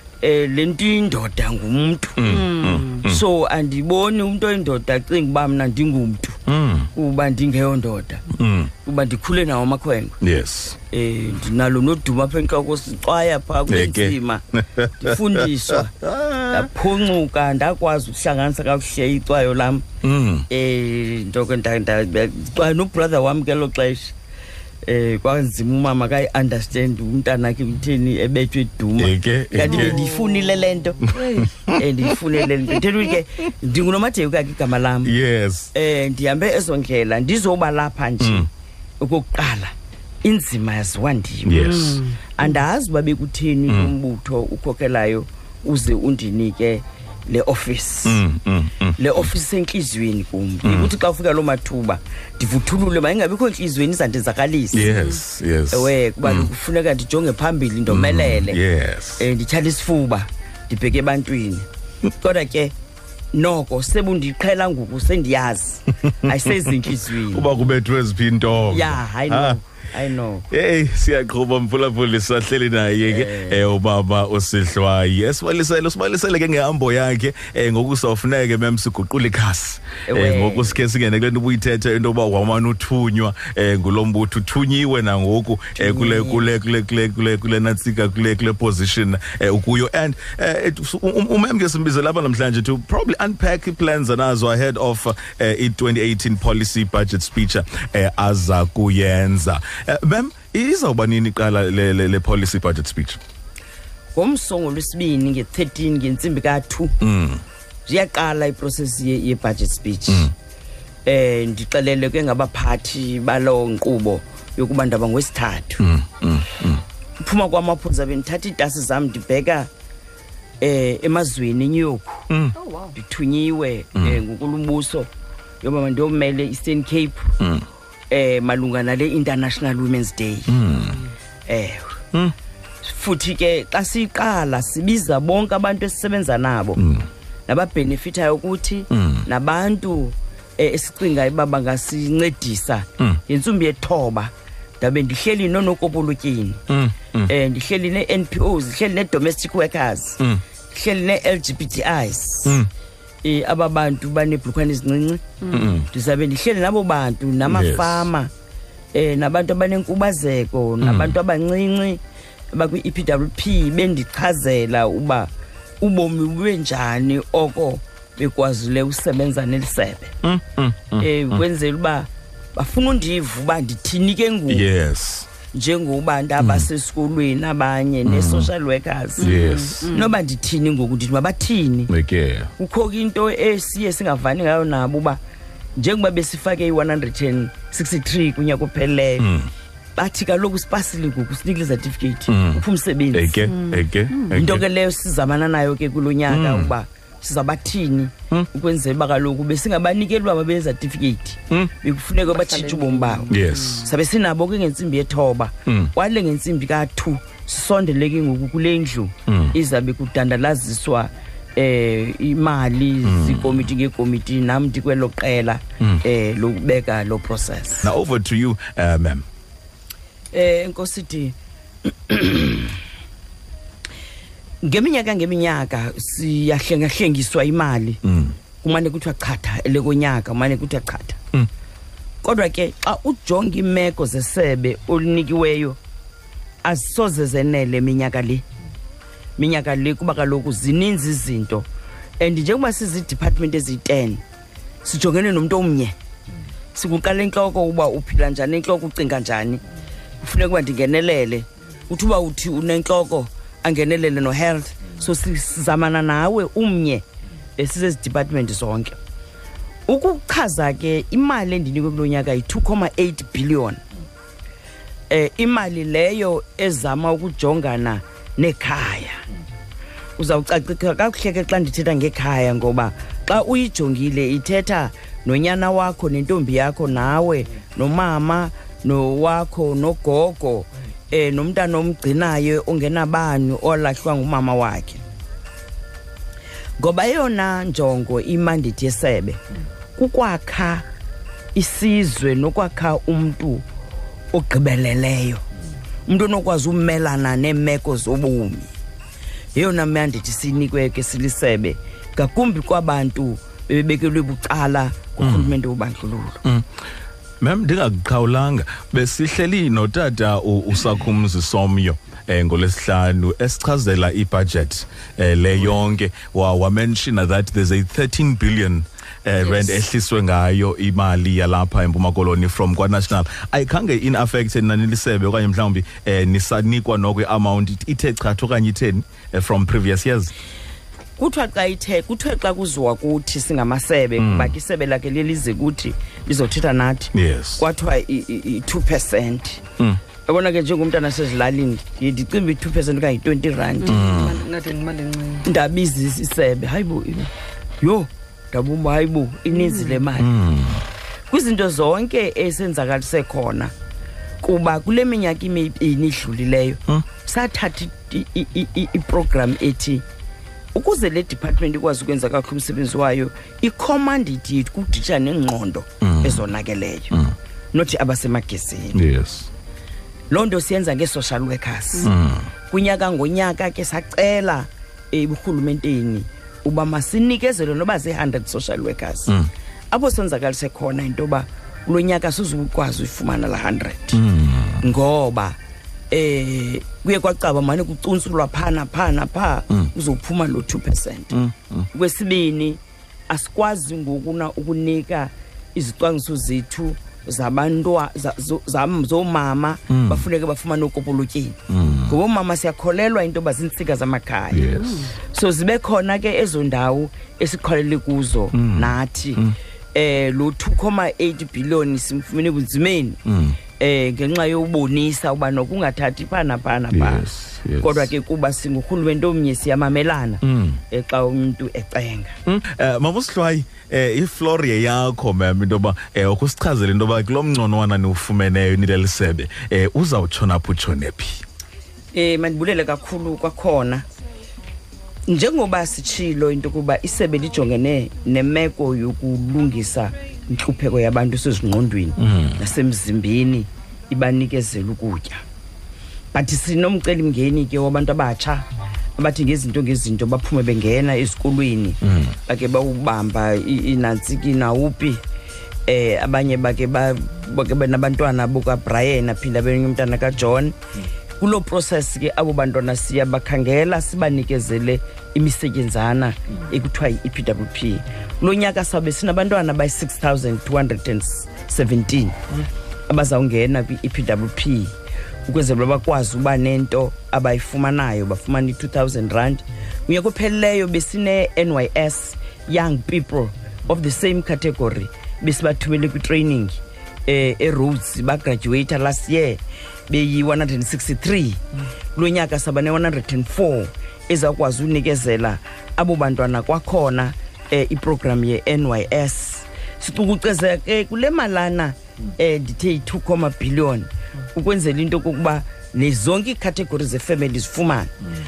le nto indoda ngumntu mm, Mm. so andiboni umntu oyindoda acinga uba mna ndingumntu Mm. kuba ndingeyo ndoda Mm. kuba ndikhule nawo amakhwenkwe yes um ndinalo noduma apha entloko sicwaya phaa Eke. kunzima ndifundiswa Ah. ndaphuncuka ndakwazi ukuhlanganisa kakuhle icwayo lam mm. um ntoko xa nobrother wam ke lo xesha um kwanzima umama kayi-understand umntanakhe utheni ebetshwe iduma Eke, kanti eke. bendiyifunile le nto um ndiyifunile le nto ndithetha ukuthi ke ndingunomadeyu kakhe igama lam yes eh ndihambe ezo ndlela ndizoba lapha nje Mm. okokuqala inzima yaziwa ndim Mm. yes Mm. andazi uba bekutheni umbutho ukhokelayo uze undinike le office mm. Mm. Mm. le office entliziyweni kum ukuthi xa ufika loo mathuba ndivuthulule mayingabikho entliziyweni izandenzakalisa yes yes Mm, ewe kuba kufuneka ndijonge phambili ndomelele yes eh ndityhala isifuba ndibheke ebantwini kodwa ke noko sebundiqhela ngoku sendiyazi ayisezintliziyweni kuba kubethwe eziphi intonga ya i know i know Ah. Hey siyaqhubha mphulaphuli sahleli naye ke eh ubaba usihlwayi esibalisele usibalisele ke ngehambo yakhe eh ngokusawufuneke mem siguqula ikhasi eh Ewe. ngokusikhe singene kule nto ubuyithethe into yoba wamane uthunywa eh ngulombutho uthunyiwe nangoku eh kule kule kule kule kule kule natsika kule kule position eh ukuyo and eh, it- su- um- umem ke simbizela apha namhlanje to probably unpack plans anazo ahead of eh, i-2018 policy budget speech eh aza kuyenza Eh, mem izawuba nini iqala le, le, le policy budget speech ngomsongo lwesibini nge-13 ngentsimbi ka-2 ziyaqala iprocess ye- ye-budget speech eh ndixelele ke ngabaphathi baloo nkqubo yokuba ndaba ngwesithathu uphuma kwamaphuza bendithatha iitasi zam ndibheka eh emazweni eNew York oh wow ndithunyiwe eh, ngukulumbuso yoba mandiyomele Eastern Cape eh malunga nale International Women's Day eh futhi ke xa siqala sibiza bonke abantu esisebenza nabo nababenefitayo ukuthi nabantu eh, esicinga uba bangasincedisa ngentsimbi yethoba ndabe ndihleli nonokopolityini Mm. eh ndihleli ne-npos ndihleli ne-domestic workers ndihleli ne-lgbtis um aba bantu baneebhulukhwane ezincinci ndizabe ndihleli nabo bantu namafama um nabantu abanenkubazeko nabantu abancinci abakwi-epwp bendichazela uba ubomi bube njani oko bekwazile usebenza neli sebe um kwenzela uba bafuna undiva uba ndithini ke ngoku yes njengoba Mm. ndaba sesikolweni abanye ne-social workers Mm. Yes. Mm. noba ndithini ngoku ndithi mabathini like kukho ke into esiye singavani ngayo nabo uba njengoba besifake i-163 kunyaka opheleleyo Mm. bathi kaloku sipasile ngoku sinike izertifikhethi upha umsebenzi Mm. eke eke Mm. Mm. into ke leyo sizamana nayo ke kulo nyaka uba sizabathini ukwenzela uba kaloku besingabanikeli uba babezertifikhethi bekufuneka batshintshe ubomi bawo Mm. yes Mm. sabe sinabo ke ngentsimbi yethoba kwale ngentsimbi ka-2 sisondele ke ngoku kule ndlu izabe kudandalaziswa eh imali zikomiti ngekomiti nam ndikwelo qela eh lokubeka lo process now over to you uh, ma'am eh enkosi D ngeminyaka ngeminyaka siyahlengahlengiswa imali kumane kuthiwa chatha elekonyaka kumane kuthiwa chatha kodwa ke xa ujonga imeko zesebe olinikiweyo azisoze zenele minyaka le minyaka le kuba kaloku zininzi izinto and njengoba sizidepartment eziyi-10 sijongene nomntu omnye sikuqala intloko uba uphila njani intloko ucinga njani kufuneka uba ndingenelele uthi uba uthi unentloko angenelele no-health so si- sizamana nawe umnye besizezidepartment zonke ukuchaza ke imali endinikwe kulo nyaka yi-2,8 billion eh imali leyo ezama ukujongana nekhaya uzawucacisa kakuhle ke xa ndithetha ngekhaya ngoba xa uyijongile ithetha nonyana wakho nentombi yakho nawe nomama nowakho nogogo eh nomntana omgcinayo ongenabani olahlwa ngumama wakhe ngoba eyona njongo imandithi yesebe kukwakha isizwe nokwakha umntu ogqibeleleyo umntu onokwazi umelana neemeko zobomi yeyona mandithi siyinikwe ke silisebe ngakumbi kwabantu bebebekelwe bucala kurhulumente wobandlululo ma'am ndingakuqhawulanga besihleli notata u- usakhumzi somyo um ngolwesihlanu esichazela ibhajethi um le yonke wa- wamenshina that there's a 13 billion Uh, rand ehliswe ngayo imali yalapha empuma koloni from kwanational ayikhange inaffecte nanilisebe okanye mhlawumbi um nisanikwa noko i-amount ithe chatha okanye itheni eh, from previous years kuthiwa xa ithe kuthiwe xa kuziwa kuthi singamasebe kuba ke isebe lakhe lelize kuthi lizothetha nathi Yes. kwathiwa i- i- i- i-two percent yabona ke njengomntana asezilalini ndiye ndicimba i-two percent okanye i-twenty rand ngathi imali encinci ndabiza is- isebe hayi bo i- yho ndabuba hayi bo ininzi le mali kwizinto zonke esenzakaliswe khona kuba kule minyaka imibini idlulileyo sathatha i- i- i- i- iprogram ethi ukuze le department ikwazi ukwenza kakuhle umsebenzi wayo icommandit yethu kuditsha nengqondo ezonakeleyo nothi abasemagezini yes loo nto siyenza ngee-social workers kunyaka ngonyaka ke sacela eburhulumenteni uba masinikezelwe noba zii-hundred social workers apho senzakalise khona into yoba kulo nyaka sizukwazi uyifumana la hundred ngoba um kuye kwacaba mane kucuntsulwa phana phana phaa uzophuma lo two percent kwesibini asikwazi ngokuna ukunika izicwangciso zethu zabantwa za- zo- zam- zoomama bafuneke bafumane okopolotyeni ngoba umama siyakholelwa into yoba ziintsika zamakhaya Mm. yes so zibe khona ke ezo ndawo esikholele kuzo nathi eh lo 2.8 billion simfumene bunzimeni eh ngenxa yobonisa uba nokungathathi phana phana phana Yes, yes. kodwa ke kuba singurhulumente omnye siyamamelana Mm. eh, xa umntu ecenga Hmm? Mm, eh, mama usihlwayi eh, um iflore yakho mam into yoba um ukusichazele into yoba kulo mngconowana niwufumeneyo nileli sebe Eh, um uzawutshona phi utshone phi eh mandibulele kakhulu kwakhona njengoba sitshilo into kuba isebe lijongene nemeko yokulungisa inhlupheko yabantu sezingqondweni Mm. nasemzimbeni ibanikezela ukutya but sinomcelimngeni ke wabantu abatsha abathi ngezinto ngezinto baphume bengena ezikolweni bake bawubamba i- inantsiki nawuphi eh abanye bake ba- bake benabantwana bukabrian aphinda abenye umntana kajohn kuloo process ke abo bantwana siyabakhangela sibanikezele imisetyenzana ekuthiwa yi-epw p kulo nyaka sabe sinabantwana bayi-6 217 abazawungena kwi-epwp ukwenzela uba bakwazi uba nento abayifumanayo bafumana i-2000 rand unyaka opheleleyo besine-nys young people of the same category besibathumele kwitraining eh eroads bagraduata last year beyi-163 kulo nyaka saba ne-104 ezakwazi unikezela abo bantwana kwakhona um iprogram ye-nys sicukuceza ke kule malana um ndithe yi-2 billion ukwenzela into kokuba nezonke iikhategori zefemeli zifumane